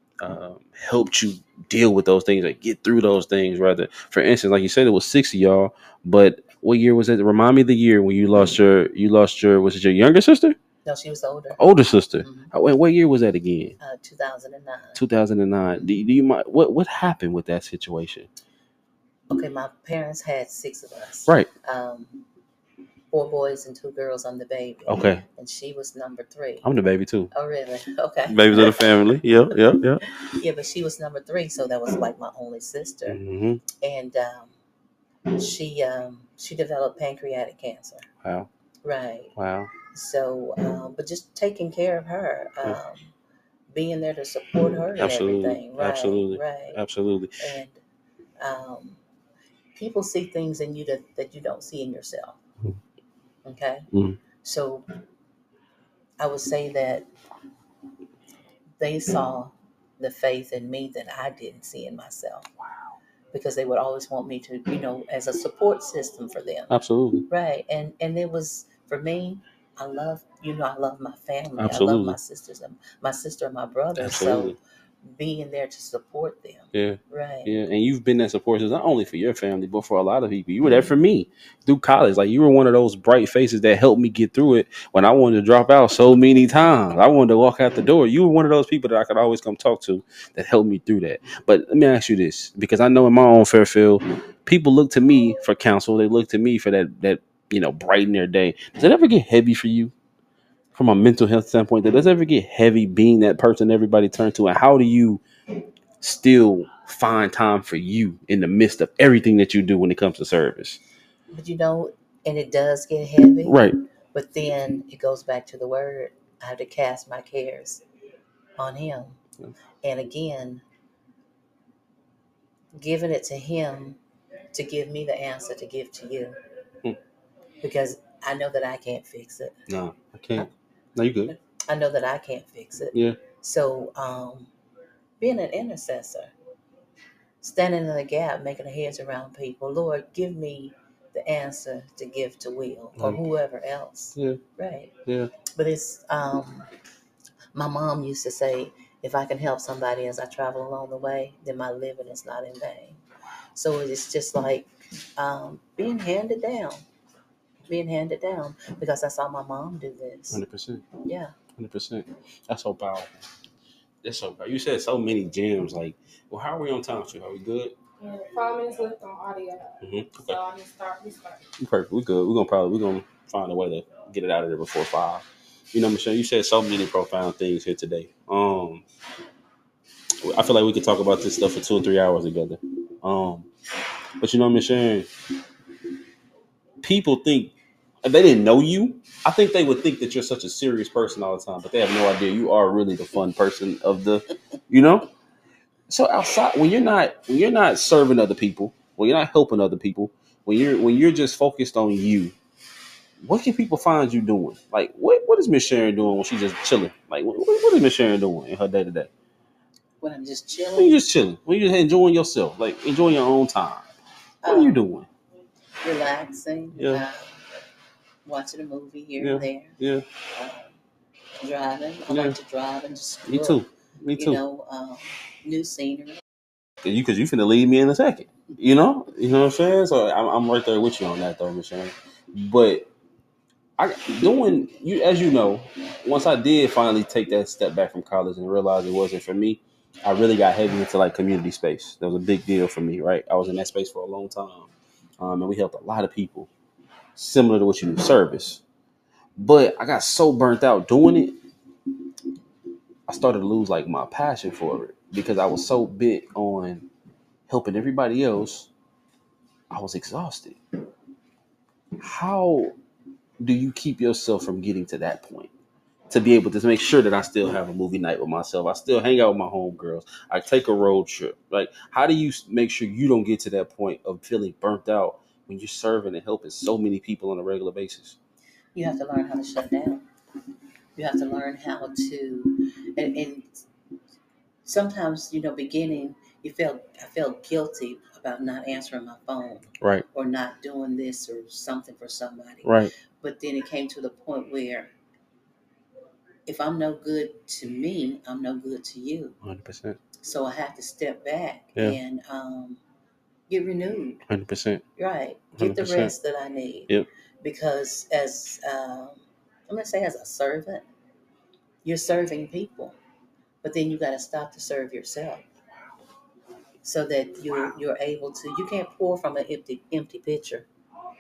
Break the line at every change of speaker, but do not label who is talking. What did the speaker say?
um, helped you deal with those things, like get through those things rather. For instance, like you said, it was six of y'all, but what year was it? Remind me of the year when you lost your you lost your was it your younger sister?
No, she was older.
Older sister.
Mhm.
Oh, Wait, what year was that again?
Uh, 2009.
2009. Do, do you mind what what happened with that situation?
Okay, my parents had six of us.
Right.
Um, four boys and two girls. I'm the baby.
Mm-hmm. Okay.
And she was number three.
I'm the baby too.
Oh, really? Okay.
Babies of the family. Yeah, yeah, yeah.
Yeah, but she was number three, so that was like my only sister.
hmm
And um, she um, she developed pancreatic cancer.
Wow.
Right.
Wow.
So, um, but just taking care of her, um,
Yeah.
being there to support her and
Absolutely.
everything. Right.
Absolutely.
Right.
Absolutely.
And um, people see things in you that, that you don't see in yourself.
Mhm.
Okay.
Mhm.
So I would say that they saw the faith in me that I didn't see in myself. Wow. Because they would always want me to, you know, as a support system for them.
Uh. Absolutely.
Right. And and it was for me, I love you know, I love my family. I love
Absolutely.
my sisters and my sister and my brother.
Absolutely.
So being there to support them.
Yeah.
Right.
Yeah. And you've been that support system not only for your family, but for a lot of people. You were there for me through college. Like you were one of those bright faces that helped me get through it when I wanted to drop out so many times. I wanted to walk out the door. You were one of those people that I could always come talk to that helped me through that. But let me ask you this, because I know in my own Fairfield, people look to me for counsel. They look to me for that that you know, brighten their day. Does it ever get heavy for you? From a mental health standpoint, does it ever get heavy being that person everybody turned to? And how do you still find time for you in the midst of everything that you do when it comes to service.
But you know, and it does get heavy.
Right.
But then it goes back to the word. I have to cast my cares on him.
Yeah.
And again, giving it to him to give me the answer to give to you.
Hmm.
Because I know that I can't fix it.
No, I can't. No, you good.
I know that I can't fix it.
Yeah.
So um, being an intercessor, standing in the gap, making a hedge around people, Lord, give me the answer to give to Will or
Mm.
whoever else.
Yeah.
Right.
Yeah.
But it's um, my mom used to say, if I can help somebody as I travel along the way, then my living is not in vain. So it's just like um, being handed down, being handed down, because I saw my mom do this.
Hundred percent.
Yeah.
Hundred percent. That's so powerful. That's so powerful. You said so many gems. Like, well, how are we on time? Sue? Are we good?
Yeah, five minutes left on audio.
Mm-hmm.
So I'm gonna start restart.
Perfect. We good. We're gonna probably we're gonna find a way to get it out of there before five. You know, Michelle, you said so many profound things here today. Um, I feel like we could talk about this stuff for two or three hours together. Um, but you know, Michelle, people think if they didn't know you, I think they would think that you're such a serious person all the time, but they have no idea you are really the fun person of the, you know. So outside, when you're not when you're not serving other people, when you're not helping other people, when you're when you're just focused on you, what can people find you doing? Like, what what is Miss Sharon doing when she's just chilling? Like, what, what is Miss Sharon doing in her day to day?
When I'm just
When
chilling,
you just chilling, when you just enjoying yourself, like enjoying your own time. What are you
um,
doing?
relaxing,
Yeah.
um, watching a movie here and there,
Yeah,
um, driving. I
Yeah.
like to drive and just
me
look,
too. Me
You
too.
know, um, new scenery.
Cause you, cause you finna leave me in a second. You know, you know what I'm saying. So I'm, I'm right there with you on that though, Michelle. But I doing you as you know. Once I did finally take that step back from college and realized it wasn't for me, I really got heavy into like community space. That was a big deal for me, right? I was in that space for a long time, um, and we helped a lot of people, similar to what you do, service. But I got so burnt out doing it I started to lose like my passion for it because I was so bent on helping everybody else. I was exhausted. How do you keep yourself from getting to that point? To be able to make sure that I still have a movie night with myself, I still hang out with my homegirls, I take a road trip. Like, how do you s- make sure you don't get to that point of feeling burnt out when you're serving and helping so many people on a regular basis?
You have to learn how to shut down. You have to learn how to, and, and sometimes you know, beginning, you felt I felt guilty about not answering my phone
Right,
or not doing this or something for somebody.
right,
But then it came to the point where if I'm no good to me, I'm no good to you.
100%,
So I have to step back
Yeah.
and um, get renewed.
100%.
Right. Get the
100%.
rest that I need.
Yep.
Because as um, I'm gonna say, as a servant, you're serving people, but then you got to stop to serve yourself, so that you're you're able to. You can't pour from an empty empty pitcher.